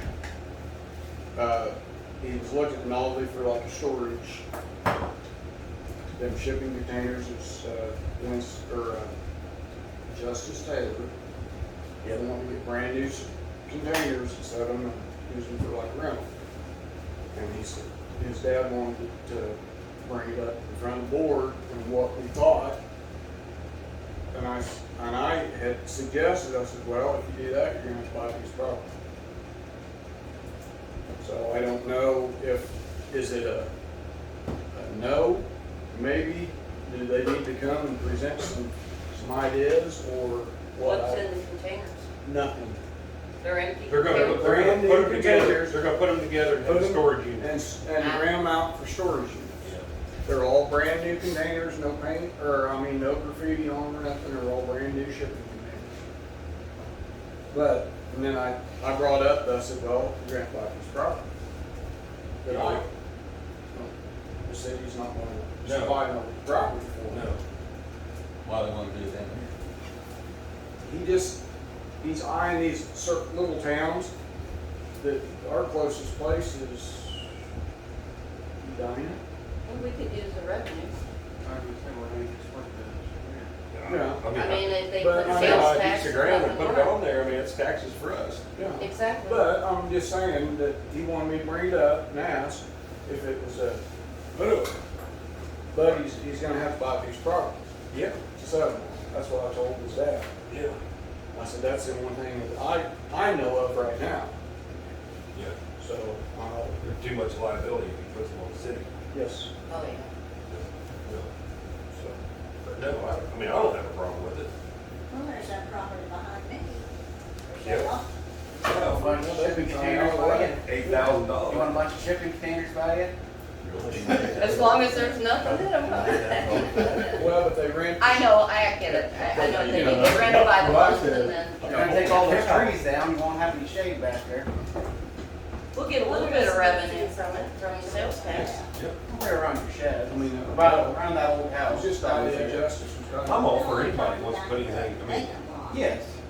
uh, he was looking at all for like a storage. Them shipping containers, it's, uh, Wins, or, uh, Justice Taylor. He had wanted to get brand new s- containers and set them and use them for like rental. And he said, his dad wanted to bring it up in front of the board and what we thought. And I, s- and I had suggested, I said, well, if you do that, you're gonna have these problems. So I don't know if, is it a, a no, maybe, do they need to come and present some, some ideas or what? What's I- in the containers? Nothing. They're empty. They're gonna, containers. they're gonna put them together, Brand new they're gonna put them together and have Put a 'em storage And, unit. s- and ram out for storage units. They're all brand new containers, no paint, or I mean, no graffiti on them or nothing, they're all brand new shipping containers. But, and then I, I brought up, I said, well, your grandfather's property. That I, the city's not gonna No. buy no property for it. No, Why they wanna do that? He just, he's eyeing these certain little towns that our closest place is Edina. And we could use the revenue. Yeah. I mean, I mean, if they But put I- sales I, tax. piece of ground and nothing put it more. on there, I mean, it's taxes for us. Yeah, Exactly. but I'm just saying that he wanted me to bring it up and ask if it was a, Boom, but he's, he's gonna have to buy these properties. yeah, So, that's what I told his dad. yeah, I said, that's the only thing that I, I know of right now, yeah. so, uh, There's too much liability if you put them on the city. yes. Oh, yeah. No. So, But no, I, I mean, I don't have a problem with it. Well, there's that property behind me. Yeah. Well, bunch of shipping containers by you? Eight thousand You want a bunch of shipping containers by you? As long as there's nothing in them. Well, but they rent. I know, I get it. I, I know they need to rent by the month and then You're gonna take all those trees down, you won't have any shade back there. we'll get a little bit of revenue from it, from the sales tax. Right around your shed, I mean, uh, about around that old house. It's just the idea of justice was kind of. I'm all for anybody who wants to put anything, I mean, Yes.